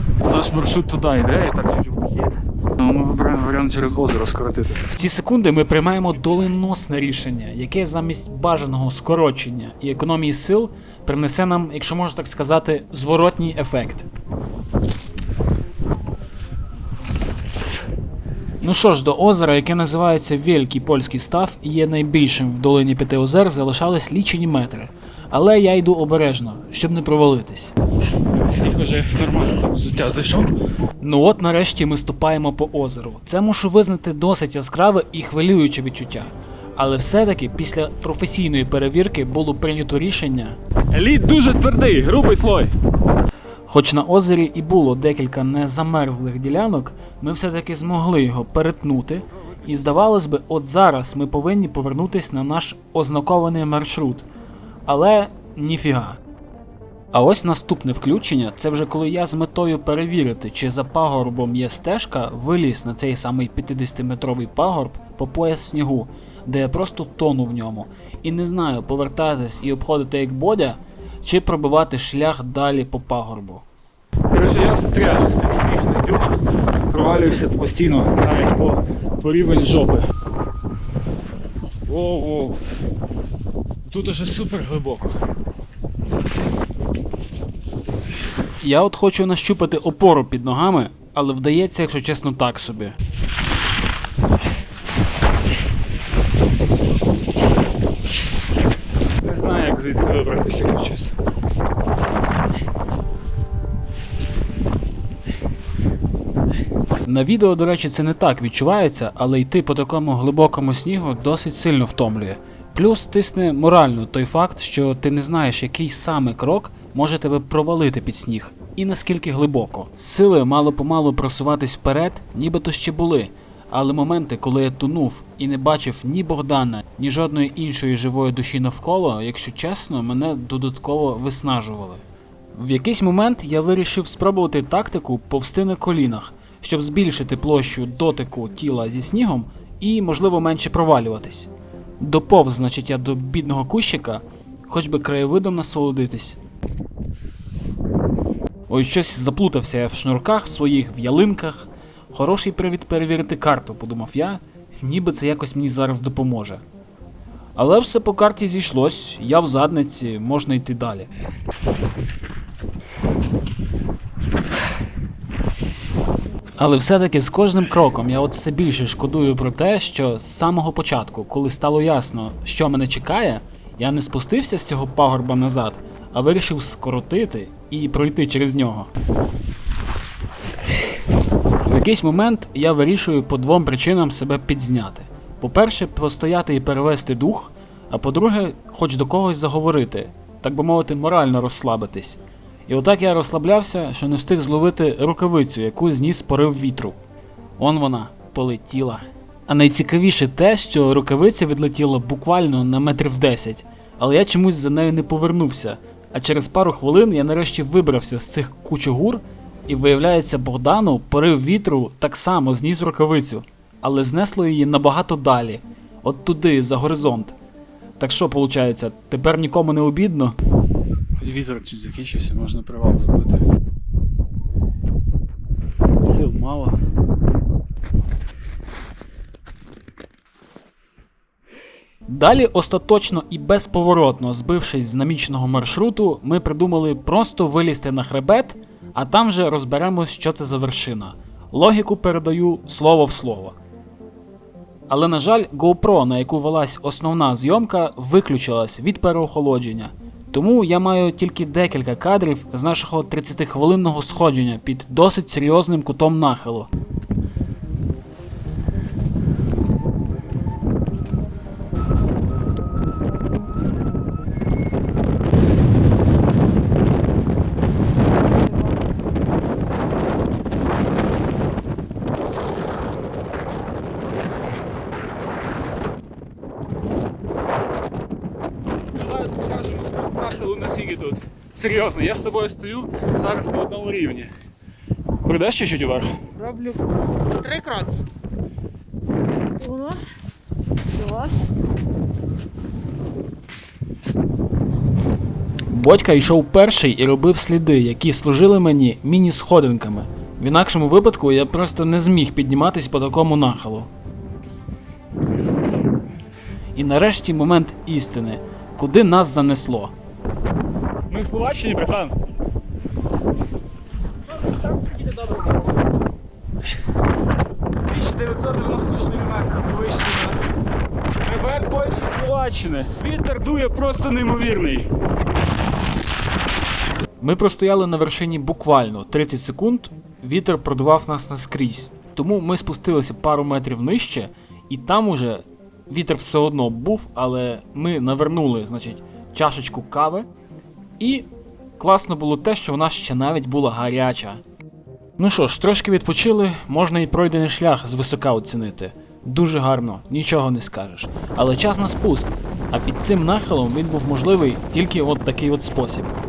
Наш маршрут туди йде, і так чуть-чуть вхід. Ну, ми вибираємо варіант через озеро скоротити. В ці секунди ми приймаємо доленосне рішення, яке замість бажаного скорочення і економії сил принесе нам, якщо можна так сказати, зворотній ефект. Ну що ж, до озера, яке називається Великий Польський став і є найбільшим в долині п'яти озер, залишались лічені метри. Але я йду обережно, щоб не провалитись. Сніг уже нормально там взуття зайшов. Ну от нарешті ми ступаємо по озеру. Це мушу визнати досить яскраве і хвилююче відчуття. Але все-таки після професійної перевірки було прийнято рішення. Лід дуже твердий, грубий слой. Хоч на озері і було декілька незамерзлих ділянок, ми все-таки змогли його перетнути, і здавалось би, от зараз ми повинні повернутися на наш ознакований маршрут. Але ніфіга. А ось наступне включення це вже коли я з метою перевірити, чи за пагорбом є стежка, виліз на цей самий 50-метровий пагорб по пояс в снігу, де я просто тону в ньому. І не знаю, повертатись і обходити як бодя, чи пробивати шлях далі по пагорбу. Коротше, я встряг в тих сніжних дюнах, провалююся постійно навіть по, по рівень жопи. Воу-воу. Тут уже супер глибоко. Я от хочу нащупати опору під ногами, але вдається, якщо чесно, так собі. Не знаю, як звідси вибратися, На відео, до речі, це не так відчувається, але йти по такому глибокому снігу досить сильно втомлює. Плюс тисне морально той факт, що ти не знаєш, який саме крок може тебе провалити під сніг, і наскільки глибоко. Сили мало помалу просуватись вперед, нібито ще були. Але моменти, коли я тонув і не бачив ні Богдана, ні жодної іншої живої душі навколо, якщо чесно, мене додатково виснажували. В якийсь момент я вирішив спробувати тактику повсти на колінах, щоб збільшити площу дотику тіла зі снігом і, можливо, менше провалюватись. Доповз, значить, я до бідного кущика, хоч би краєвидом насолодитись. Ой, щось заплутався я в шнурках своїх, в ялинках. Хороший привід перевірити карту, подумав я, ніби це якось мені зараз допоможе. Але все по карті зійшлось, я в задниці, можна йти далі. Але все-таки з кожним кроком я от все більше шкодую про те, що з самого початку, коли стало ясно, що мене чекає, я не спустився з цього пагорба назад, а вирішив скоротити і пройти через нього. В якийсь момент я вирішую по двом причинам себе підзняти. По-перше, простояти і перевести дух, а по-друге, хоч до когось заговорити, так би мовити, морально розслабитись. І отак я розслаблявся, що не встиг зловити рукавицю, яку зніс порив вітру. Он вона полетіла. А найцікавіше те, що рукавиця відлетіла буквально на метрів 10, але я чомусь за нею не повернувся. А через пару хвилин я нарешті вибрався з цих кучугур, і виявляється, Богдану порив вітру так само зніс рукавицю, але знесло її набагато далі, от туди, за горизонт. Так що, виходить, тепер нікому не обідно? Візор чуть закінчився, можна привал зробити. Сил мало. Далі остаточно і безповоротно збившись з наміченого маршруту, ми придумали просто вилізти на хребет, а там вже розберемось, що це за вершина. Логіку передаю слово в слово. Але, на жаль, GoPro, на яку велась основна зйомка, виключилась від переохолодження. Тому я маю тільки декілька кадрів з нашого 30-хвилинного сходження під досить серйозним кутом нахилу. Тут нахилу тут. Серйозно, я з тобою стою зараз на одному рівні. Прийдеш ще чуть уверх? Роблю три кроки. Воно. Клас. Бодька йшов перший і робив сліди, які служили мені міні-сходинками. В інакшому випадку я просто не зміг підніматись по такому нахилу. І нарешті момент істини, куди нас занесло. Ми в Словаччині, братан. Там сидіти добре. 1994 метри. Вийшли на Польщі Словаччини. Вітер дує просто неймовірний. Ми простояли на вершині буквально 30 секунд, вітер продував нас наскрізь. Тому ми спустилися пару метрів нижче, і там уже вітер все одно був, але ми навернули, значить, чашечку кави. І класно було те, що вона ще навіть була гаряча. Ну що ж, трошки відпочили, можна і пройдений шлях звисока оцінити. Дуже гарно, нічого не скажеш. Але час на спуск. А під цим нахилом він був можливий тільки от такий от спосіб.